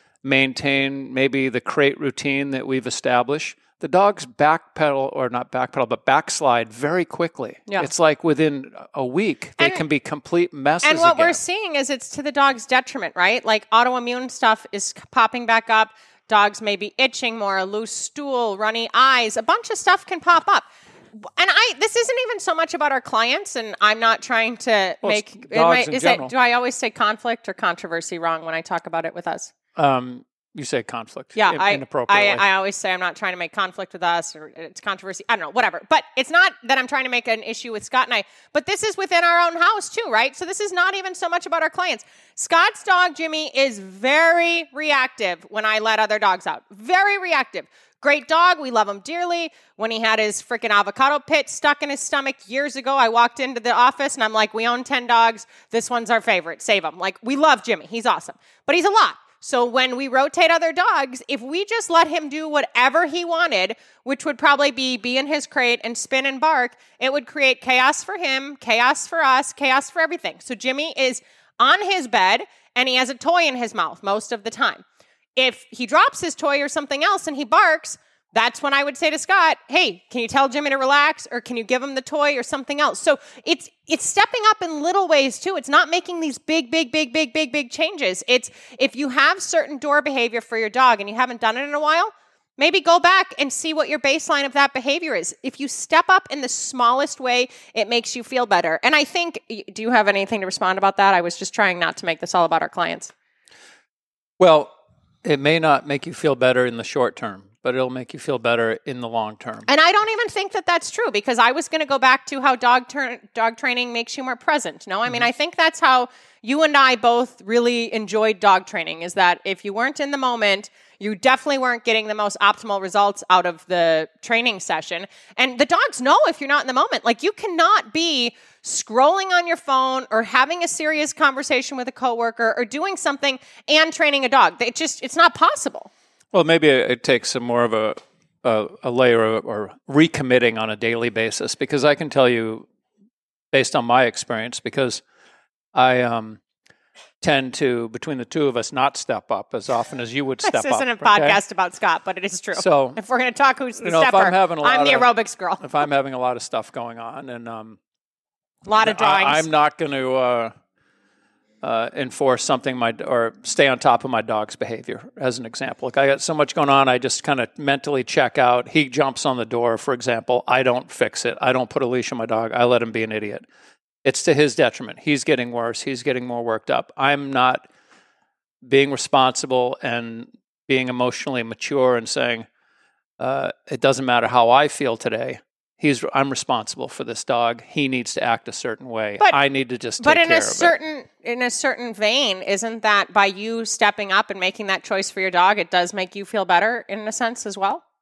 maintain maybe the crate routine that we've established, the dogs backpedal or not backpedal, but backslide very quickly. Yeah. It's like within a week, they And- can be complete messes. And what again. we're seeing is it's to the dog's detriment, right? Like autoimmune stuff is popping back up. Dogs may be itching more, a loose stool, runny eyes, a bunch of stuff can pop up. And I, this isn't even so much about our clients, and I'm not trying to Well, make. dogs I- in is general. it? Do I always say conflict or controversy wrong when I talk about it with us? um, you say conflict. Yeah, in- I, I. I always say I'm not trying to make conflict with us or it's controversy. I don't know, whatever. But it's not that I'm trying to make an issue with Scott and I, but this is within our own house too, right? So this is not even so much about our clients. Scott's dog, Jimmy, is very reactive when I let other dogs out. Very reactive. Great dog. We love him dearly. When he had his freaking avocado pit stuck in his stomach years ago, I walked into the office and I'm like, we own 10 dogs. This one's our favorite. Save him. Like, we love Jimmy. He's awesome. But he's a lot. So when we rotate other dogs, if we just let him do whatever he wanted, which would probably be be in his crate and spin and bark, it would create chaos for him, chaos for us, chaos for everything. So Jimmy is on his bed and he has a toy in his mouth most of the time. If he drops his toy or something else and he barks, that's when I would say to Scott, "Hey, can you tell Jimmy to relax or can you give him the toy or something else?" So it's it's stepping up in little ways too. It's not making these big big big big big big changes. It's if you have certain door behavior for your dog and you haven't done it in a while, maybe go back and see what your baseline of that behavior is. If you step up in the smallest way, it makes you feel better. And I think do you have anything to respond about that? I was just trying not to make this all about our clients. well, it may not make you feel better in the short term, but it'll make you feel better in the long term. And I don't even think that that's true because I was going to go back to how dog turn dog training makes you more present. No, I mean mm-hmm. I think that's how you and I both really enjoyed dog training. Is that if you weren't in the moment, you definitely weren't getting the most optimal results out of the training session. And the dogs know if you're not in the moment. Like you cannot be scrolling on your phone or having a serious conversation with a coworker or doing something and training a dog. It just it's not possible. Well, maybe it, takes some more of a, a, a layer of, or recommitting on a daily basis because I can tell you, based on my experience, because I um, tend to, between the two of us, not step up as often as you would step up. This isn't a okay? podcast about Scott, but it is true. So, if we're going to talk who's the you know, stepper, I'm having a I'm lot the of- aerobics girl. If I'm having a lot of stuff going on and um, A lot of drawings. I, am not going to uh, uh, enforce something my or stay on top of my dog's behavior. As an example, like I got so much going on, I just kind of mentally check out. He jumps on the door, for example. I don't fix it. I don't put a leash on my dog. I let him be an idiot. It's to his detriment. He's getting worse. He's getting more worked up. I'm not being responsible and being emotionally mature and saying uh, it doesn't matter how I feel today he's I'm responsible for this dog. He needs to act a certain way. But- I need to just take but in a certain in a certain vein, isn't that by you stepping up and making that choice for your dog, it does make you feel better in a sense as well?